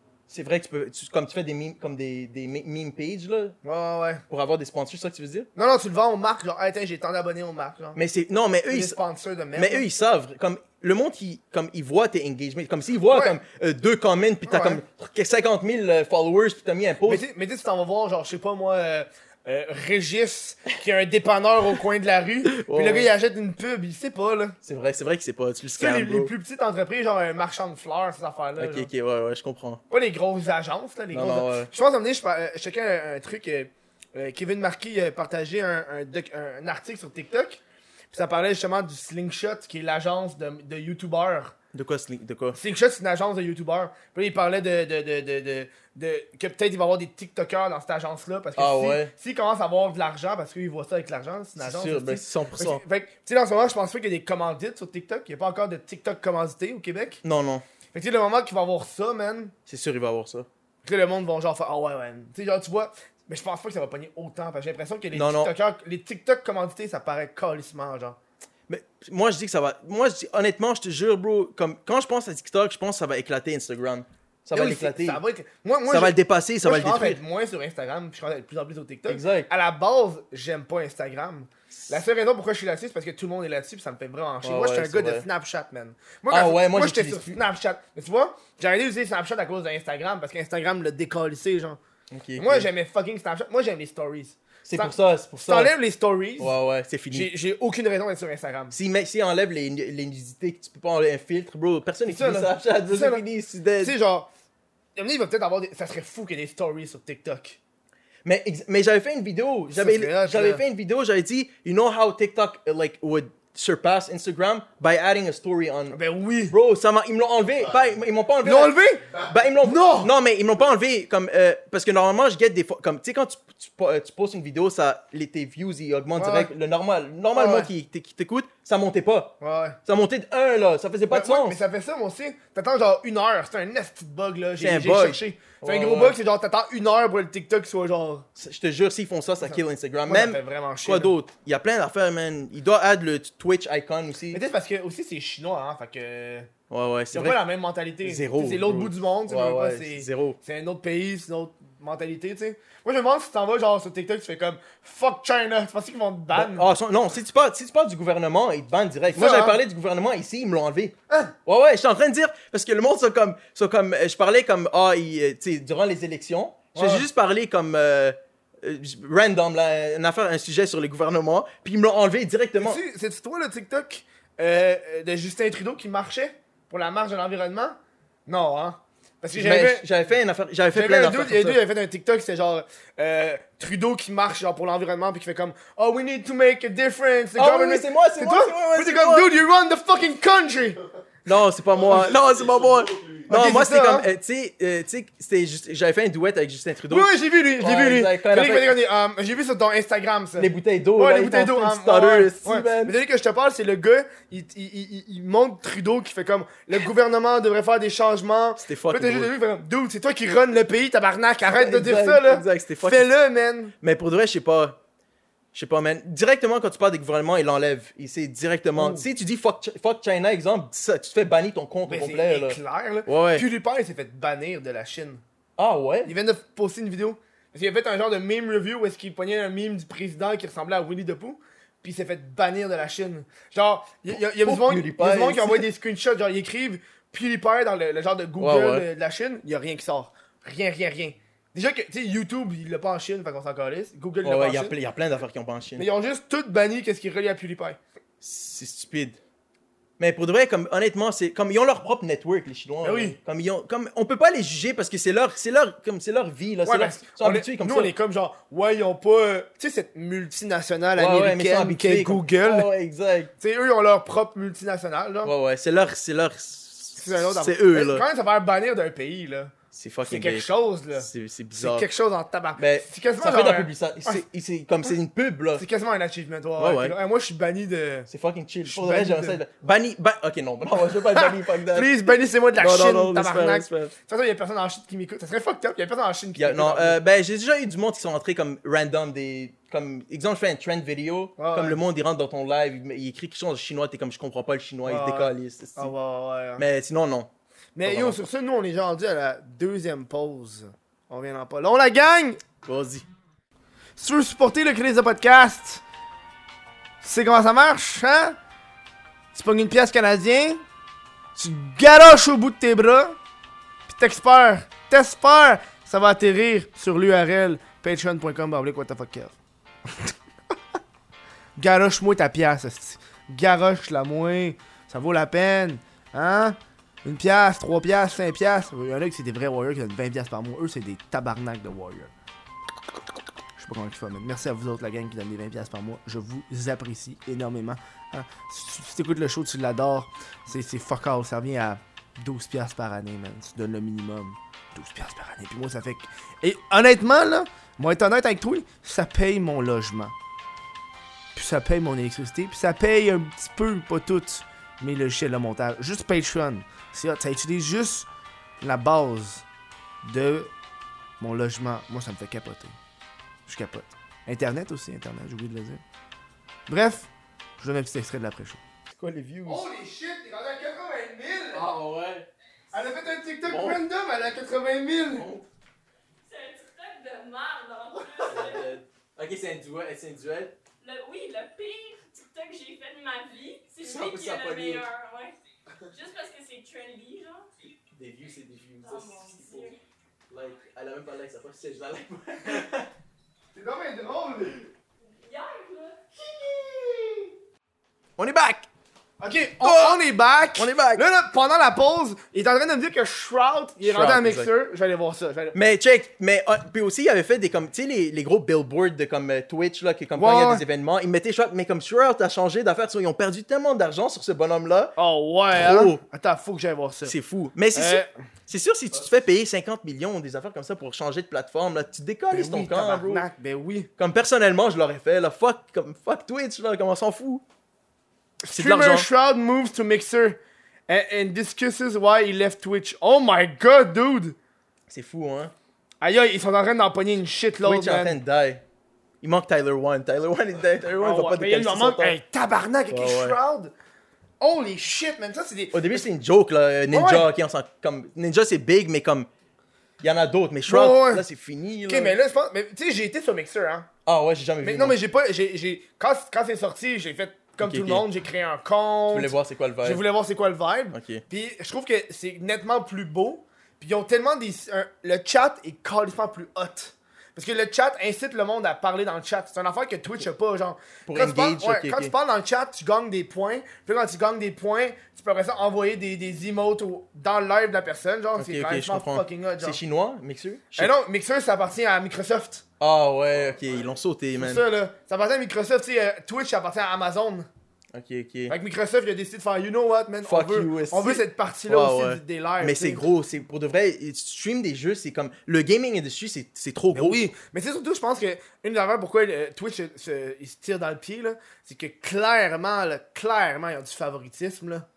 C'est vrai que tu peux, tu- comme tu fais des memes, comme des, des me- meme pages là, Ouais, ouais, ouais. pour avoir des sponsors, c'est ça que tu veux dire Non, non, tu le vends aux marques, genre, hey, tiens, j'ai tant d'abonnés aux marques, genre. Mais c'est, non, mais eux, des ils, sponsors de merde. Mais eux, ils savent. Comme, le monde, qui comme, ils voient tes engagements. Comme s'ils voient Ouais. comme, euh, deux comments, puis t'as Ouais. comme que 50 000 euh, followers, puis t'as mis un Mais post. tu sais- mais tu sais, tu t'en vas voir, genre, je sais pas moi, euh, euh, Régis, qui a un dépanneur au coin de la rue, puis le ouais. gars, il achète une pub, il sait pas, là. C'est vrai, c'est vrai que c'est pas. Tu le Tu sais, les, scams, les bro. plus petites entreprises, genre, un marchand de fleurs, ces affaires-là. Ok, genre. ok, ouais, ouais, je comprends. Pas les grosses agences, là, les Non, grosses. non, ouais. Je pense à un moment donné, je, par- euh, je checkais un, un truc. euh, euh, Kevin Marquis a partagé un, un doc- un article sur TikTok. Puis ça parlait justement du Slingshot, qui est l'agence de, de YouTubers. De quoi, Sling- de quoi? Slingshot, c'est une agence de YouTubers. Puis là, il parlait de, de, de, de, de- de- que peut-être il va y avoir des TikTokers dans cette agence-là. Parce que Ah si- ouais. s'ils commencent à avoir de l'argent, parce qu'ils voient ça avec l'argent, c'est une C'est agence. sûr, aussi. ben, 100%. Fait que, tu sais, dans ce moment, je pense pas qu'il y a des commandites sur TikTok. Il n'y a pas encore de TikTok commandité au Québec. Non, non. Fait que, tu sais, le moment qu'il va avoir ça, man. C'est sûr, il va avoir ça. Puis là, le monde va genre faire Ah ouais, ouais. Tu sais, genre, tu vois, mais je pense pas que ça va pogner autant. Parce que j'ai l'impression que les Non, non. TikTokers, les TikTok commandités, ça paraît calissement, genre. Mais moi, je dis que ça va. Moi, je dis, honnêtement, je te jure, bro, comme, quand je pense à TikTok, je pense que ça va éclater Instagram. Ça Et va oui, l'éclater. c'est- Ça, Ça va être- Moi, moi, va le je- dépasser, ça moi, va le je commence à être détruire. moins sur Instagram, puis je commence à être de plus en plus sur TikTok. Exact. À la base, j'aime pas Instagram. La seule raison pourquoi je suis là-dessus, c'est parce que tout le monde est là-dessus, puis ça me fait vraiment chier. Ah moi, ouais, j'étais un c'est gars de vrai. Snapchat, man. Moi, Ah quand- ouais, moi, j'étais j'utilise sur plus. Snapchat. Mais tu vois, j'ai arrêté d'utiliser Snapchat à cause d'Instagram, parce qu'Instagram l'a décalissé, genre. Ok, ok. Moi, j'aimais fucking Snapchat. Moi, j'aime les stories. C'est ça- pour ça, c'est pour Si ça. t'enlèves les stories, Ouais, ouais, c'est fini. j'ai j'ai aucune raison d'être sur Instagram. Si, mais, si enlève les, nu- les nudités, que tu peux pas enlever un filtre, bro, personne C'est ça, n'utilise là. Snapchat, bro, C'est ça, c'est là. fini, c'est Tu dead. sais, genre, à un moment donné, il va peut-être avoir des. Ça serait fou qu'il y ait des stories sur TikTok. Mais, ex- mais j'avais fait une vidéo, j'avais serait hot, j'avais là. fait une vidéo, j'avais dit, you know how TikTok uh, like would surpass Instagram by adding a story on. Ben oui! Bro, ça m'a- ils me l'ont enlevé, pas, ils m'ont pas enlevé. Ils l'ont la- enlevé! Ben, ils me l'ont Non! Non, mais ils me l'ont pas enlevé comme euh, parce que normalement je guette des fois comme tu sais quand tu, tu, po- euh, tu postes une vidéo ça les tes views ils augmentent Ouais. direct le normal normalement Ouais, ouais. qui, t- qui t'écoute ça montait pas Ouais, ouais. ça montait de 1 là ça faisait pas de Ben, Ouais, ouais, sens mais ça fait ça, moi aussi. T'attends genre une heure. C'est un nasty bug, là. J'ai C'est un j'ai bug. cherché. C'est un Ouais, gros ouais. bug, c'est genre t'attends une heure pour que le TikTok soit genre. C'est- Je te jure, s'ils font ça, ça kill Instagram. Moi, ça Même, fait vraiment chier, quoi là. d'autre? Il y a plein d'affaires, man. Il doit add le Twitch icon aussi. Mais tu sais, c'est parce que aussi, c'est chinois, hein. Fait que. Ouais, ouais, Ils c'est ont pas vrai. la même mentalité. Zéro, Tu sais, C'est l'autre bro. bout du monde, tu sais, Ouais, même pas, ouais, c'est- zéro. C'est un autre pays, c'est une autre mentalité, tu sais. Moi, je me demande si tu t'en vas genre sur TikTok, tu fais comme fuck China. Tu penses qu'ils vont te ban? Ah, son- non, si tu, parles, si tu parles du gouvernement, ils te bannent direct. Moi, Ça, j'avais hein? parlé du gouvernement ici, ils me l'ont enlevé. Hein? Ouais, ouais, j'étais en train de dire, parce que le monde, sont comme, sont comme euh, je parlais comme, ah, ils, euh, tu sais, durant les élections, j'ai Ouais. juste parlé comme, euh, euh, random, là, une affaire, un sujet sur le gouvernement, puis ils me l'ont enlevé directement. Tu sais, C'est-tu toi le TikTok euh, euh, de Justin Trudeau qui marchait pour la marche de l'environnement? Non, hein? Parce que Mais j'avais. J'avais ben, fait une affaire, j'avais fait J'avais plein un d'affaires. dude, il y a comme deux, il ça. avait fait un TikTok, c'est genre euh, Trudeau qui marche genre pour l'environnement puis qui fait comme Oh, we need to make a difference. The Ah oui, government- oui, c'est moi, c'est moi, toi? c'est moi, ouais, Puis c'est comme moi. dude, you run the fucking country! Non, c'est pas moi. Non, c'est pas moi. Non, Ok, moi, c'est c'était ça, hein? comme. euh, tu sais, euh, tu sais, c'était juste- j'avais fait un duet avec Justin Trudeau. Oui, oui, j'ai vu lui, j'ai Ouais, vu lui. exact, Fallait la qu'il fin- fallait qu'il y en ait, euh, J'ai vu sur ton Instagram ça. Les bouteilles d'eau. Ouais, là, les ils bouteilles t'en d'eau. font hein, une starter, ouais, esti, ouais. man. Mais dès que je te parle, c'est le gars, il, il, il, il montre Trudeau qui fait comme le gouvernement devrait faire des changements. C'était Puis là, fucking t'as juste drôle. vu, il fait comme dude, c'est toi qui run le pays, tabarnak, arrête de dire Exact, ça là. exact, c'était fucking- Fais-le, man. Mais pour de vrai, je sais pas. Je sais pas, man. Directement, quand tu parles des gouvernements, ils l'enlèvent. Il sait directement. Oh. Si tu dis fuck, Ch- fuck China, exemple, dis ça, tu te fais bannir ton compte au Mais c'est complet, là. clair, là. Ouais, ouais. PewDiePie s'est fait bannir de la Chine. Ah ouais? Il vient de poster une vidéo. Parce qu'il a fait un genre de meme review où est-ce qu'il pognait un meme du président qui ressemblait à Winnie the Pooh. Puis il s'est fait bannir de la Chine. Genre, il y a, il y a- il y a Pour du monde, il y PewDiePie, a du monde qui c'est- envoie des screenshots. Genre, ils écrivent PewDiePie dans le, le genre de Google Ouais, ouais. De, de la Chine. Il y a rien qui sort. Rien, rien, rien. Déjà que, tu sais, YouTube, il l'a pas en Chine, fait qu'on s'en calisse. Google Ouais, l'a ouais, pas il y, a en ple- Chine. il y a plein d'affaires qui ont pas en Mais Chine. ils ont juste tout banni qu'est-ce qui relie à PewDiePie. C'est stupide. Mais pour de vrai, comme, honnêtement, c'est comme ils ont leur propre network, les Chinois. Ben oui. hein. Comme ils ont, comme, on peut pas les juger parce que c'est leur, c'est leur, comme c'est leur vie, là. c'est Ouais, leur- parce ils sont on habitués est- comme nous, ça. on est comme genre, ouais, ils ont pas. euh, tu sais, cette multinationale Ouais, ouais, mais ils sont américaine qui habitués, est comme- Ah, Google. Ouais, ouais, exact. Tu sais, eux, ils ont leur propre multinationale, là. Ouais, ouais, c'est leur, c'est leur, C'est un autre c'est affaire. eux, Mais là. Quand même, se faire bannir d'un pays, là. C'est C'est fucking quelque gay. chose, là. C'est c'est C'est bizarre. quelque chose en tabac. Ben, c'est ça quasiment, fait de la genre un- publicité. C'est- C'est comme, c'est une pub, là. c'est quasiment un achievement. Ouais, Ouais, ouais. T'es comme, Hey, moi, je suis banni de. C'est fucking chill. suis Pour le reste, banni j'aimerais de- ça être- Banni. ban- Ok, non, non, je veux pas être banni, fuck that. Please, bannissez-moi de la Non, non, Chine, non, laisse faire, tabarnak. laisse faire. De toute façon, il y a personne en Chine qui m'écoute. Ça serait fucked up. Il y a personne en Chine qui Y a- m'écoute. non, euh, ben, j'ai déjà eu du monde qui sont rentrés comme random, des. Comme, exemple, je fais un trend vidéo, Ouais, comme ouais. le monde, il rentre dans ton live, il, il écrit quelque chose en chinois, t'es comme, je comprends pas le chinois, Ouais, il décolle. c'est- c'est- Ah, ouais, ouais, ouais. Mais sinon, non. Mais Pas yo, vraiment. sur ce, nous, on est rendu à la deuxième pause. On vient en pas long, la gang! Vas-y. Si tu veux supporter le Crédit de Podcast, tu sais comment ça marche, hein? Tu pognes une pièce canadien, tu garoches au bout de tes bras, pis t'espères, t'espères, ça va atterrir sur l'URL patreon.com. baroblique what the fuck, Kev. Garoche-moi ta pièce, esti. Garoche-la moins, ça vaut la peine, hein? Une pièce, trois pièces, cinq pièces. Il y en a qui c'est des vrais warriors qui donnent 20 pièces par mois. Eux, c'est des tabarnak de warriors. Je sais pas comment il faut, mais merci à vous autres, la gang, qui donne les 20$ par mois. Je vous apprécie énormément. Hein? Si tu si t'écoutes le show, tu l'adores. C'est c'est fuck all. Ça revient à 12$ par année, man. Tu donnes le minimum. 12$ par année. Puis moi, ça fait. que- Et honnêtement, là, moi, être honnête avec toi, ça paye mon logement. Puis ça paye mon électricité. Puis ça paye un petit peu, pas tout, mes logiciels de montage. Juste Patreon. C'est hot. Ça utilise juste la base de mon logement. Moi, ça me fait capoter. Je capote. Internet aussi, Internet, j'ai oublié de le dire. Bref, je donne un petit extrait de l'après-show. C'est quoi les views? Holy shit, elle a 80 000! Ah ouais. Elle a fait un TikTok Bon. random, elle a 80 000! C'est un truc de merde en plus. Euh, ok, c'est un duel. C'est un duel. Le- oui, le pire TikTok que j'ai fait de ma vie, c'est Ça, celui qui ça est pas le lié. meilleur. Ouais. Juste parce que c'est trendy, genre. Des views, c'est des views. Oh mon dieu. Like, elle a même pas like, ça passe, je la like. C'est dommage drôle! Hier, là. On est back! Ok, on, on est back! On est back. Là, là, pendant la pause, il est en train de me dire que Shroud, il est Shroud, rendu à exact. Mixer, je vais aller voir ça. je vais aller- Mais check, mais ah, puis aussi il avait fait des comme tu sais les, les gros billboards de comme euh, Twitch là que comme quand il y Ouais, a ouais. des événements, ils mettaient Shroud, mais comme Shroud a changé d'affaires, tu vois, ils ont perdu tellement d'argent sur ce bonhomme là, Oh ouais, Trop. hein? Attends, faut que j'aille voir ça. c'est fou. Mais c'est Euh, sûr, c'est sûr si tu te fais payer 50 millions des affaires comme ça pour changer de plateforme là, tu décolles ben ton oui, camp, bro. tabarnak, ben oui. Comme personnellement, je l'aurais fait là, fuck comme fuck Twitch là, comme on s'en fout. C'est de Streamer l'argent. Shroud moves to Mixer and, and discusses why he left Twitch. Oh my god, dude! C'est fou hein. Aïe, aïe, ils sont en train d'empoigner une shitload, Twitch est en man. train de die. Il manque Tyler One. Tyler One est dead. Tyler One Ah va pas ouais, mais il décaler leur son manque temps. un tabarnak avec Ouais, les ouais. shrouds. Holy shit, man. Ça, c'est des. Au début, c'était une joke, là. euh, Ouais, Ninja, ouais. qui on s'en- comme, Ninja, c'est big, mais comme. Il y en a d'autres, mais Shroud, Ouais, ouais. là, c'est fini. Ok, là. mais là, je pense. Mais tu sais, j'ai été sur Mixer, hein. Ah ouais, j'ai jamais Mais vu. non, moi. mais j'ai pas. j'ai j'ai- Quand, quand c'est sorti, j'ai fait comme Ok, tout ok. le monde, j'ai créé un Je compte. voulais voir c'est quoi le vibe. Je voulais voir c'est quoi le vibe. Ok. Puis je trouve que c'est nettement plus beau. Puis ils ont tellement des. un- le chat est carrément plus hot. Parce que le chat incite le monde à parler dans le chat. C'est une affaire que Twitch a pas, genre. Pour quand tu parles, engage, ouais, ok, quand ok. tu parles dans le chat, tu gagnes des points. Puis quand tu gagnes des points, tu peux après ça envoyer des, des emotes au- dans le live de la personne. Genre, Ok, c'est ok, je carrément comprends. fucking hot, C'est genre. chinois, Mixer Eh non, Mixer, ça appartient à Microsoft. Ah ouais, ok, ils l'ont sauté, Tout man. ça, là. Ça appartient à Microsoft, tu sais. euh, Twitch, ça appartient à Amazon. Ok, ok. Fait que Microsoft, il a décidé de faire, you know what, man. Fuck on veut, you, esti. on veut cette partie-là Ouais, aussi ouais. du- des lives. Mais tu sais. c'est gros, c'est pour de vrai. Tu stream des jeux, c'est comme. Le gaming industry, c'est c'est trop Ben gros. oui, mais c'est surtout, je pense que une des affaires pourquoi euh, Twitch euh, se, il se tire dans le pied, là, c'est que clairement, là, clairement, il y a du favoritisme. Là.